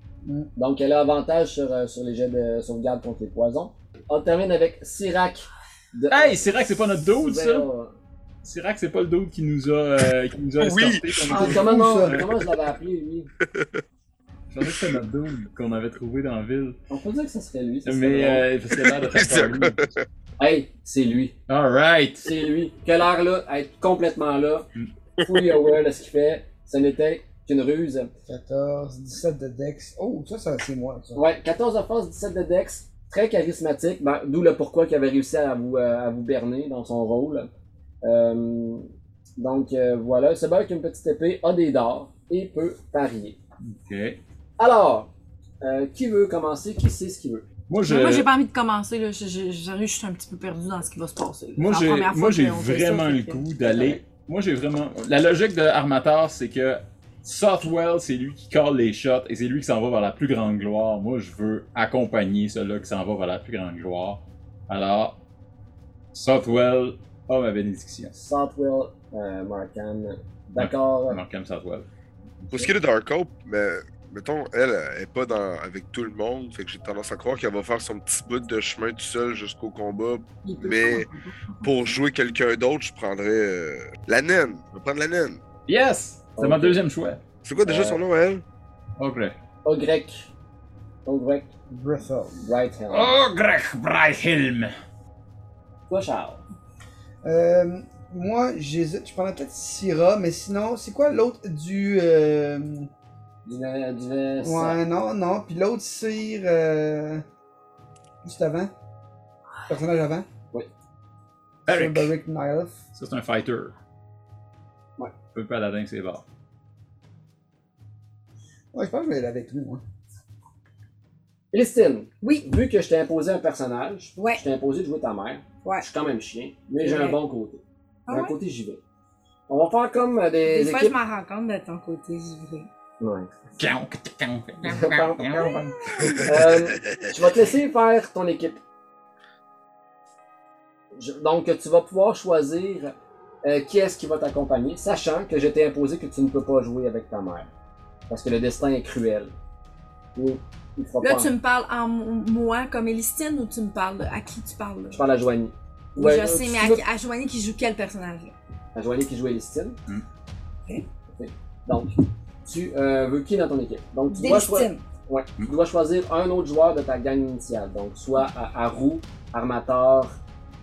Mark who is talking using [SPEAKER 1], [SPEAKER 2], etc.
[SPEAKER 1] Donc, elle a avantage sur, euh, sur les jets de sauvegarde contre les poisons. On termine avec Sirac. De...
[SPEAKER 2] Hey, Sirac, c'est pas notre dude, ça?
[SPEAKER 1] Sibel-
[SPEAKER 2] Sirac, c'est pas le dude qui nous a, euh, qui nous a
[SPEAKER 3] Oui.
[SPEAKER 2] escorté comme
[SPEAKER 1] Ah,
[SPEAKER 2] dude.
[SPEAKER 1] comment, non,
[SPEAKER 4] ça.
[SPEAKER 1] comment je l'avais appelé, lui?
[SPEAKER 2] euh, Je pensais que c'était notre dude qu'on avait trouvé dans la ville.
[SPEAKER 1] On peut dire que ce serait lui. ça serait
[SPEAKER 2] Mais
[SPEAKER 1] drôle.
[SPEAKER 2] euh, parce qu'il a l'air de faire ça. lui.
[SPEAKER 1] Hey, c'est lui.
[SPEAKER 2] Alright.
[SPEAKER 1] C'est lui. Quelle heure là, à être complètement là,
[SPEAKER 2] Mm.
[SPEAKER 1] fully aware de ce qu'il fait, ce n'était qu'une ruse.
[SPEAKER 4] 14, 17 de Dex. Oh, ça, ça c'est moi. Ça.
[SPEAKER 1] Ouais, 14 de force, 17 de dex, très charismatique, ben, d'où le pourquoi qu'il avait réussi à vous, euh, à vous berner dans son rôle. Euh, donc euh, voilà, se bat avec une petite épée, a des dards et peut parier.
[SPEAKER 2] Ok.
[SPEAKER 1] Alors, euh, qui veut commencer, qui sait ce qu'il veut?
[SPEAKER 2] Moi, je.
[SPEAKER 5] Mais Moi, j'ai pas envie de commencer. Là. Je, je, j'arrive, je suis un petit peu perdu dans ce qui va se passer. là.
[SPEAKER 2] Moi,
[SPEAKER 5] C'est la
[SPEAKER 2] j'ai-
[SPEAKER 5] première fois
[SPEAKER 2] moi, j'ai
[SPEAKER 5] qu'on fait ça,
[SPEAKER 2] vraiment
[SPEAKER 5] fait
[SPEAKER 2] le
[SPEAKER 5] que-
[SPEAKER 2] goût d'aller. Moi, j'ai vraiment. La logique de Armator, c'est que Southwell, c'est lui qui colle les shots et c'est lui qui s'en va vers la plus grande gloire. Moi, je veux accompagner celui-là qui s'en va vers la plus grande gloire. Alors, Southwell a ma bénédiction.
[SPEAKER 1] Southwell, euh, Markham, d'accord.
[SPEAKER 2] Markham Southwell.
[SPEAKER 3] Pour ce qui est de Dark Hope, mais, mettons, elle, elle est pas dans, avec tout le monde, fait que j'ai tendance à croire qu'elle va faire son petit bout de chemin tout seul jusqu'au combat.
[SPEAKER 5] Il peut
[SPEAKER 3] Mais-
[SPEAKER 5] pas.
[SPEAKER 3] Pour jouer quelqu'un d'autre, je prendrais euh, la naine. Je vais prendre la naine.
[SPEAKER 2] Yes! C'est mon
[SPEAKER 1] Ok.
[SPEAKER 2] deuxième choix.
[SPEAKER 3] C'est quoi déjà
[SPEAKER 1] Euh,
[SPEAKER 3] son nom, elle?
[SPEAKER 2] Ok.
[SPEAKER 1] Ogrec. Ogrec,
[SPEAKER 4] Breathal.
[SPEAKER 1] Bright Hand.
[SPEAKER 2] Oh, Greg Breithelm!
[SPEAKER 1] Toi, Charles.
[SPEAKER 4] Euh, moi, j'hésite. Je prendrais peut-être Syrah, mais sinon, c'est quoi l'autre du. Euh...
[SPEAKER 1] Du, euh, du, euh, ça.
[SPEAKER 4] Ouais, non, non. Puis l'autre, Cyr. Euh... Juste avant. Personnage avant.
[SPEAKER 1] Oui.
[SPEAKER 4] Sir Beric Nilef.
[SPEAKER 2] Ça, c'est un fighter.
[SPEAKER 1] Ouais.
[SPEAKER 2] Peu paladin, c'est bas.
[SPEAKER 4] Ouais, je pense que je vais aller avec lui, moi.
[SPEAKER 1] Christine,
[SPEAKER 5] Oui,
[SPEAKER 1] vu que je t'ai imposé un personnage,
[SPEAKER 5] Ouais.
[SPEAKER 1] je t'ai imposé de jouer ta mère,
[SPEAKER 5] ouais.
[SPEAKER 1] je suis quand même chien, mais j'ai
[SPEAKER 5] Ouais.
[SPEAKER 1] un bon côté.
[SPEAKER 5] Ah
[SPEAKER 1] un
[SPEAKER 5] ouais?
[SPEAKER 1] côté j'y vais. On va faire comme euh, des,
[SPEAKER 5] Des fois, je
[SPEAKER 1] équipes.
[SPEAKER 5] m'en rends compte de ton côté givré.
[SPEAKER 1] Ouais.
[SPEAKER 2] Fait
[SPEAKER 1] Euh, je vais te laisser faire ton équipe. Je- donc, tu vas pouvoir choisir euh, qui est-ce qui va t'accompagner, sachant que je t'ai imposé que tu ne peux pas jouer avec ta mère. Parce que le destin est cruel. Ou il fera
[SPEAKER 5] Là,
[SPEAKER 1] pas-
[SPEAKER 5] tu me parles en mo- moi comme Elistine ou tu me parles de- à qui tu parles là?
[SPEAKER 1] Je parle à Joanie.
[SPEAKER 5] Oui,
[SPEAKER 1] Ouais,
[SPEAKER 5] je sais,
[SPEAKER 1] tu
[SPEAKER 5] mais
[SPEAKER 1] veux-
[SPEAKER 5] à, qui- à Joanie qui joue quel personnage là?
[SPEAKER 1] à Joanie qui jouait les styles.
[SPEAKER 2] Hmm.
[SPEAKER 1] Ok. Ok. Donc, tu euh, veux qui dans ton équipe? Donc, tu dois, choi-
[SPEAKER 5] D'Elistine.
[SPEAKER 1] ouais,
[SPEAKER 2] Hmm.
[SPEAKER 1] tu dois choisir un autre joueur de ta gang initiale. Donc, soit à Haru, Armator.